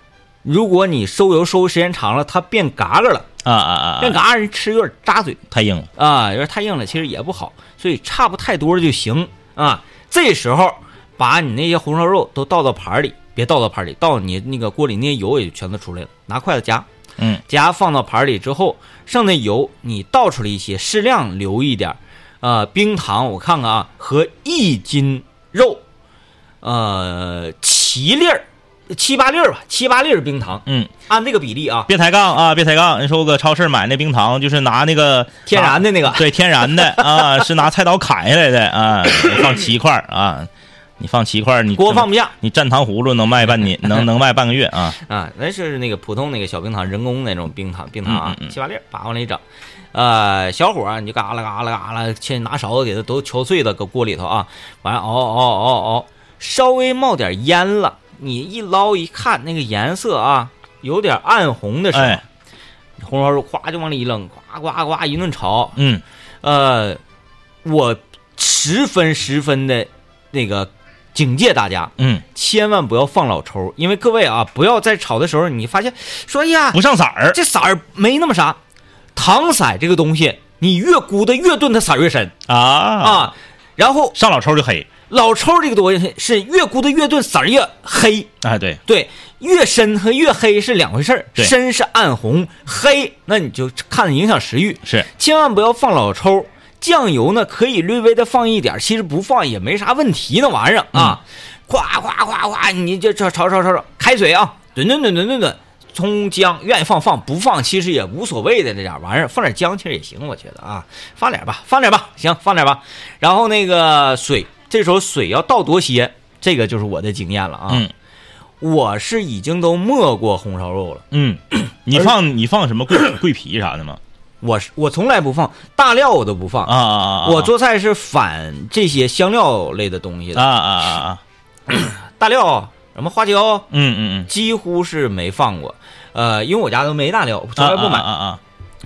如果你收油收时间长了，它变嘎嘎了，啊啊啊变啊，嘎嘎人吃有点扎嘴。太硬了，啊，有点太硬了，其实也不好，所以差不太多就行啊。这时候把你那些红烧肉都倒到盘儿里，别倒到盘儿里，倒你那个锅里那些油也全都出来了，拿筷子夹，嗯夹放到盘儿里之后，剩的油你倒出来一些，适量留一点儿。呃，冰糖我看看啊，和一斤肉，呃，七粒儿，七八粒儿吧，七八粒儿冰糖，嗯。按这个比例啊，别抬杠啊！别抬杠！你说我搁超市买那冰糖，就是拿那个天然的那个拿对，天 然的啊，是拿菜刀砍下来的啊，我放七块儿啊，你放七块儿，你锅放不下你蘸糖葫芦能卖 半年，能能卖半个月啊！啊，那是那个普通那个小冰糖，人工那种冰糖冰糖啊嗯嗯，嗯七八粒儿把往里整，呃，小火儿你就嘎啦嘎啦嘎啦，去拿勺子给它都敲碎了，搁锅里头啊，完了熬熬熬熬，哦稍微冒点烟了，你一捞一看那个颜色啊，有点暗红的时候，哎红烧肉咵就往里一扔，咵呱呱一顿吵。嗯，呃，我十分十分的那个警戒大家，嗯，千万不要放老抽，因为各位啊，不要在吵的时候你发现说哎呀不上色儿，这色儿没那么啥，搪塞这个东西，你越咕的越炖，它色儿越深啊啊，然后上老抽就黑，老抽这个东西是越咕的越炖，色儿越黑。哎，对，对，越深和越黑是两回事儿，对深是暗红，黑那你就看影响食欲。是，千万不要放老抽，酱油呢可以略微的放一点儿，其实不放也没啥问题，那玩意儿啊，嗯夸夸夸夸，你就炒炒炒炒炒，开水啊，炖炖炖炖炖炖。葱姜愿意放放，不放其实也无所谓的这点儿玩意儿，放点姜其实也行，我觉得啊，放点儿吧，放点儿吧，行，放点儿吧。然后那个水，这时候水要倒多些，这个就是我的经验了啊。嗯我是已经都没过红烧肉了， 嗯，你放你放什么桂桂皮啥的吗？我是我从来不放大料，我都不放啊啊啊啊！我做菜是反这些香料类的东西的啊啊啊啊！大料什么花椒，嗯嗯几乎是没放过。呃，因为我家都没大料，嗯，从来不买。啊啊啊！